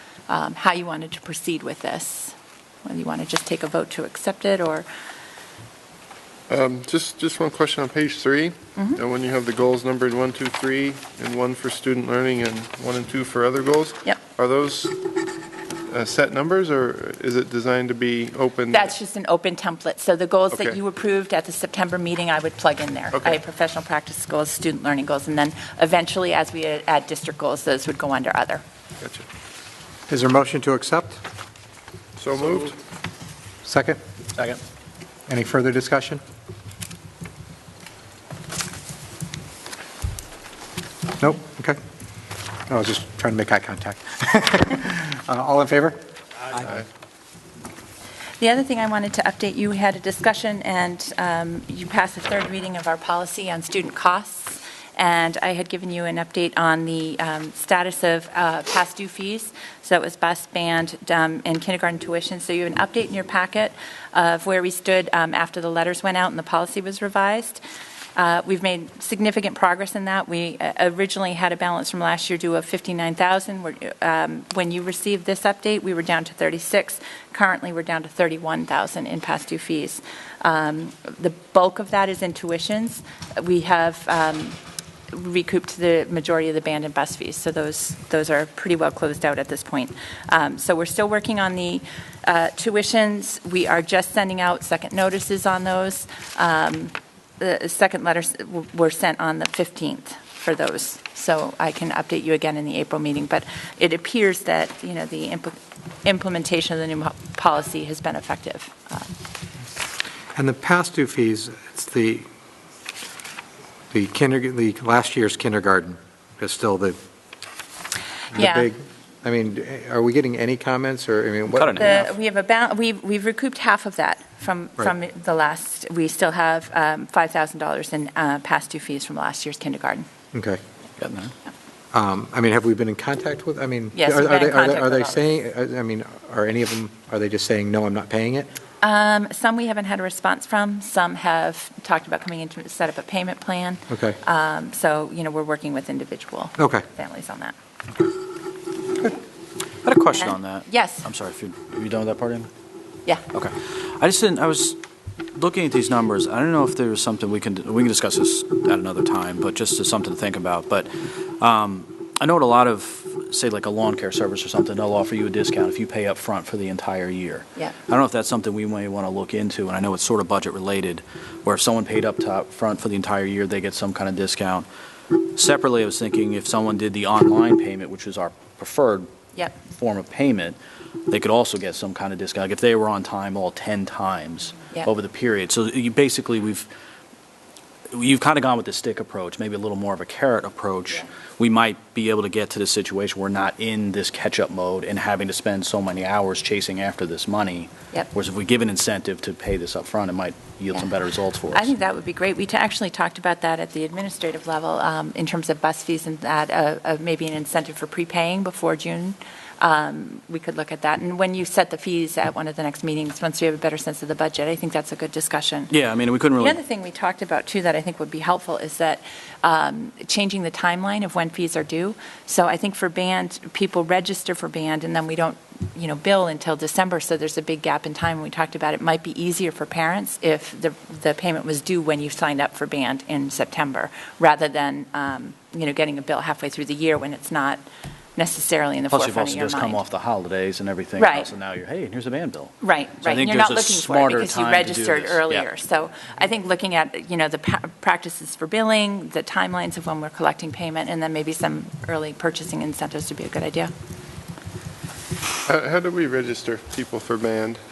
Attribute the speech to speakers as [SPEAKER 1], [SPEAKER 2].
[SPEAKER 1] um, how you wanted to proceed with this. Whether you want to just take a vote to accept it or,
[SPEAKER 2] Um, Just, just one question on page three.
[SPEAKER 1] Mm-hmm.
[SPEAKER 2] And when you have the goals numbered one, two, three, and one for student learning and one and two for other goals?
[SPEAKER 1] Yep.
[SPEAKER 2] Are those uh, set numbers or is it designed to be open?
[SPEAKER 1] that's just an open template. So the goals that
[SPEAKER 2] Okay.
[SPEAKER 1] you approved at the September meeting, I would plug in there.
[SPEAKER 2] Okay.
[SPEAKER 1] I have professional practice goals, student learning goals, and then eventually, as we add district goals, those would go under other.
[SPEAKER 2] Gotcha.
[SPEAKER 3] Is there a motion to accept?
[SPEAKER 2] So moved?
[SPEAKER 3] Second?
[SPEAKER 4] Second.
[SPEAKER 3] Any further discussion? Nope, okay. I was just trying to make eye contact. Uh, All in favor?
[SPEAKER 1] The other thing I wanted to update, you had a discussion, and um, you passed the third reading of our policy on student costs, and I had given you an update on the um, status of uh, past due fees, so it was bus, band, um, and kindergarten tuition, so you have an update in your packet of where we stood um, after the letters went out and the policy was revised. Uh, We've made significant progress in that. We uh, originally had a balance from last year due of 59,000. We're, um, When you received this update, we were down to 36. Currently, we're down to 31,000 in past due fees. Um, The bulk of that is in tuitions. We have um, recouped the majority of the band and bus fees, so those, those are pretty well closed out at this point. Um, So we're still working on the uh, tuitions. We are just sending out second notices on those the second letters w- were sent on the 15th for those, so I can update you again in the April meeting, but it appears that, you know, the impl- implementation of the new mo- policy has been effective. Um,
[SPEAKER 3] And the past due fees, it's the, the kinder, the last year's kindergarten is still the, the
[SPEAKER 1] Yeah.
[SPEAKER 3] big, I mean, are we getting any comments or, I mean, what?
[SPEAKER 4] Cutting it.
[SPEAKER 1] The-
[SPEAKER 4] Enough.
[SPEAKER 1] We have about, we've we've recouped half of that from, from
[SPEAKER 3] Right.
[SPEAKER 1] the last, we still have um, $5,000 in uh, past due fees from last year's kindergarten.
[SPEAKER 3] Okay.
[SPEAKER 4] Getting there.
[SPEAKER 3] Um, I mean, have we been in contact with, I mean?
[SPEAKER 1] Yes,
[SPEAKER 3] are-
[SPEAKER 1] we've
[SPEAKER 3] are
[SPEAKER 1] been in
[SPEAKER 3] they- are they-
[SPEAKER 1] contact with all of
[SPEAKER 3] Are they saying, I mean, are any of them, are they just saying, no, I'm not paying it?
[SPEAKER 1] Um, Some we haven't had a response from, some have talked about coming in to set up a payment plan.
[SPEAKER 3] Okay.
[SPEAKER 1] Um, So, you know, we're working with individual
[SPEAKER 3] Okay.
[SPEAKER 1] families on that.
[SPEAKER 4] I had a question on that.
[SPEAKER 1] Yes.
[SPEAKER 4] I'm sorry, if you, are you done with that part, Amy?
[SPEAKER 1] Yeah.
[SPEAKER 4] Okay. I just didn't, I was looking at these numbers, I don't know if there was something we can, we can discuss this at another time, but just as something to think about, but um, I know at a lot of, say like a lawn care service or something, they'll offer you a discount if you pay up front for the entire year.
[SPEAKER 1] Yeah.
[SPEAKER 4] I don't know if that's something we may want to look into, and I know it's sort of budget related, where if someone paid up top front for the entire year, they get some kind of discount. Separately, I was thinking if someone did the online payment, which is our preferred
[SPEAKER 1] Yep.
[SPEAKER 4] form of payment, they could also get some kind of discount, like if they were on time all 10 times
[SPEAKER 1] Yeah.
[SPEAKER 4] over the period. So you, basically, we've, you've kind of gone with the stick approach, maybe a little more of a carrot approach. We might be able to get to the situation where we're not in this catch-up mode and having to spend so many hours chasing after this money.
[SPEAKER 1] Yep.
[SPEAKER 4] Whereas if we give an incentive to pay this up front, it might yield some
[SPEAKER 1] Yeah.
[SPEAKER 4] better results for us.
[SPEAKER 1] I think that would be great. We ta- actually talked about that at the administrative level um, in terms of bus fees and that, uh, uh, maybe an incentive for prepaying before June. Um, We could look at that. And when you set the fees at one of the next meetings, once we have a better sense of the budget, I think that's a good discussion.
[SPEAKER 4] Yeah, I mean, we couldn't really.
[SPEAKER 1] The other thing we talked about, too, that I think would be helpful is that um, changing the timeline of when fees are due. So I think for band, people register for band, and then we don't, you know, bill until December, so there's a big gap in time. We talked about it might be easier for parents if the, the payment was due when you signed up for band in September, rather than, um, you know, getting a bill halfway through the year when it's not necessarily in the
[SPEAKER 4] Plus,
[SPEAKER 1] forefront
[SPEAKER 4] you've
[SPEAKER 1] of your mind.
[SPEAKER 4] also just come off the holidays and everything
[SPEAKER 1] Right.
[SPEAKER 4] else, and now you're, hey, here's the band bill.
[SPEAKER 1] Right,
[SPEAKER 4] So I
[SPEAKER 1] right. And
[SPEAKER 4] think
[SPEAKER 1] You're
[SPEAKER 4] there's
[SPEAKER 1] not
[SPEAKER 4] a
[SPEAKER 1] looking for it
[SPEAKER 4] smarter
[SPEAKER 1] because you
[SPEAKER 4] time to do
[SPEAKER 1] registered
[SPEAKER 4] this. Yeah.
[SPEAKER 1] earlier. So I think looking at, you know, the pa- practices for billing, the timelines of when we're collecting payment, and then maybe some early purchasing incentives would be a good idea.
[SPEAKER 2] How how do we register people for band?